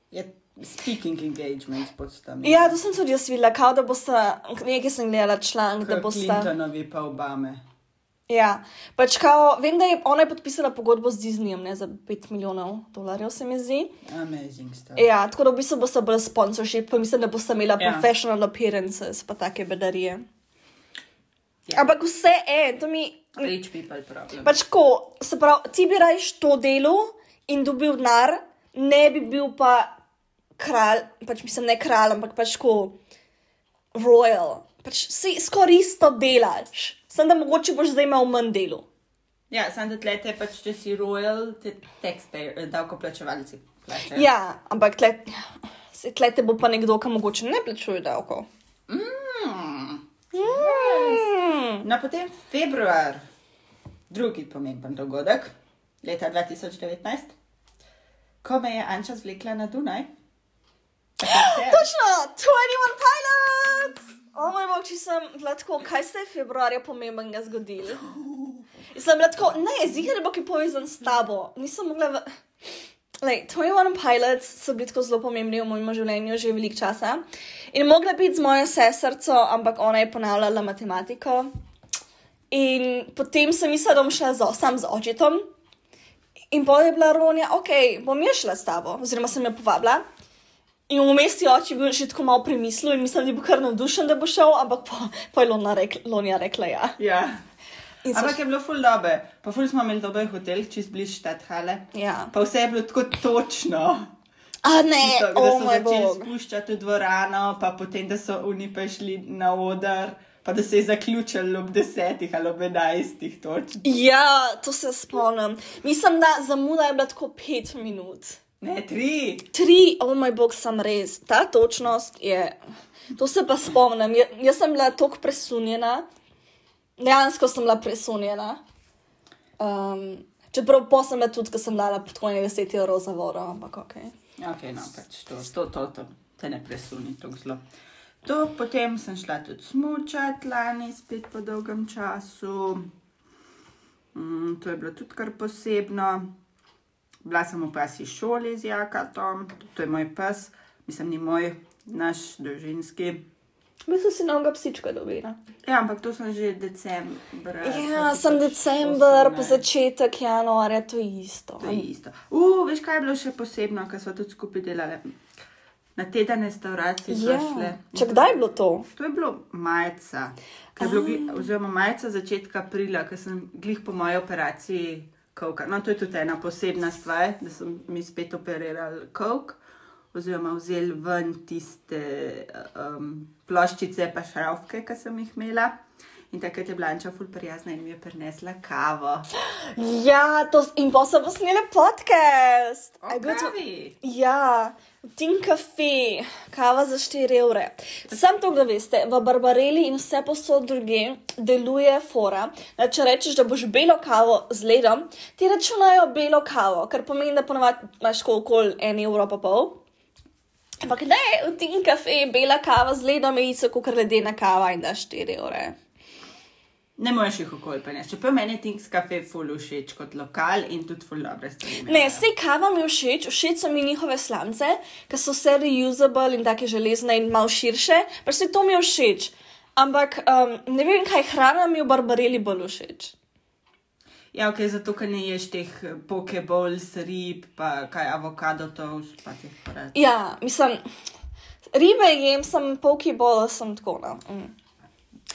Je speaking engagement pod tam. Ja, to sem tudi jaz videla, kao da bosta, nekaj sem gledala članek, da K bosta. Clintonovi pa Obame. Ja, pač kao, vem, da je ona je podpisala pogodbo z Disneyjem, ne za 5 milijonov dolarjev, se mi zdi. Amazing stuff. Ja, tako da v bistvu bosta brez sponsorship, pa mislim, da bosta imela Ja. professional appearances, pa take bedarije. Ja. Ampak vse en, to mi Rich people problem. Pač ko, se pravi, ti bi raje to delo in dobil denar, ne bi bil pa kralj, pač mislim, ne kralj, ampak pač ko royal. Pač si skoraj isto delaš, samo da mogoče boš zdaj imel manj delo. ja, samo da tle te pač, če si royal, te taxpayer, eh, davkoplačevalci plačajo. Ja, ampak tle, se tle te bo pa nekdo, ki mogoče ne plačuje davkov. Mm. Mm. No, potem februar, drugi pomemben dogodek leta 2019, ko me je Anča zvlekla na Dunaj. Točno, 21 pilots! O moj bog, če sem bila tako, kaj se je februarja pomembnega zgodilo? In Sem bila tako, ne, zihar bo ki povezan s tabo. Nisem mogla. V... Lej, 21 pilots so bili tako zelo pomembni v mojem življenju že veliko časa. In mogla biti z mojo sestrco, ampak ona je ponavljala matematiko. In potem sem mislila, da bom šla z, o- sam z očetom. In pa je bila Ronja, ok, bom jaz šla s tabo, oziroma sem jo povabila. In vmes je oče bil še tako malo pri mislu in mislim, da bo kar navdušen, da bo šel, ampak pa, pa je Lona rekla, Lonja rekla ja. Ja. In so Ampak je bilo ful dobe, pa ful smo imeli dober hotel, čist bliž Štathale. Ja. Pa vse je bilo tako točno. A ne, Tisto, E, o da so moj začeli bog. spuščati v dvorano, pa potem, da so oni pa šli na oder, pa da se je zaključilo ob desetih ali ob enajstih točk. Ja, to se spomnim. Mislim, da zamuda je bila tako pet minut. Ne, tri. Tri, o oh moj bog, sem res. Ta točnost je. To se pa spomnim. Ja- Jaz sem bila tako presunjena, dejansko sem bila presunjena. Um, čeprav posem je tudi, ko sem dala tako nekaj 10 evrov za vodo, ampak ok. Ok, no, pač to, to, to, to. te ne presuni tako zelo. To, potem sem šla tudi smučati lani, spet po dolgem času. Mm, to je bilo tudi kar posebno. Bila sem v pasji šoli z Jakatom, to je moj pes, mislim, ni moj, naš družinski. Mislim, si novega psička dobila. Ja, ampak to sem že decembra. Ja, sem pač december, pa 2018. začetek januarja, to je isto. To je isto. Uh, veš, kaj je bilo še posebno, kar smo tudi skupaj delali? Na teden restauracije so Ja. šle. Če kdaj je bilo to? To je bilo majca, ko je bilo Ah. gli- oziroma majca začetka aprila, ko sem glih po moji operaciji kavka. No, to je tudi ena posebna stvar, da sem mi spet operirali kavk, oziroma vzeli ven tiste um, ploščice pa šravke, ki sem jih imela. In takrat je Blanča ful prijazna in mi je prinesla kavo. Ja, to, s- in pa sem posnela podcast. A je bil to- Pravi. Ja, Tin kafe, kava za 4 evre. Sam to, da veste, v Barbareli in vse posod druge deluje fora. Da, če rečeš, da boš belo kavo z ledom, ti računajo belo kavo, kar pomeni, da ponovadi imaš tako okoli 1 evro pa pol. Ampak ne, v tem kafe bela kava z ledom je isto kot ledena kava in da 4 evre. Ne moreš jih okoli prenesti. Čeprav meni je Tinks kafe ful všeč kot lokal in tudi ful dobre stvari. Ne, imajo. vse kava mi je všeč, všeč so mi njihove slamce, ki so vse reusable in take železne in malo širše, pač se to mi je všeč. Ampak um, ne vem, kaj hrana mi je v barbareli bolj všeč. Ja, ok, zato ker ne ješ teh pokebowls, rib, pa kaj avokado toast, pa teh parad. Ja, mislim, ribe jem, sem polki bolj, sem tako na. Mm.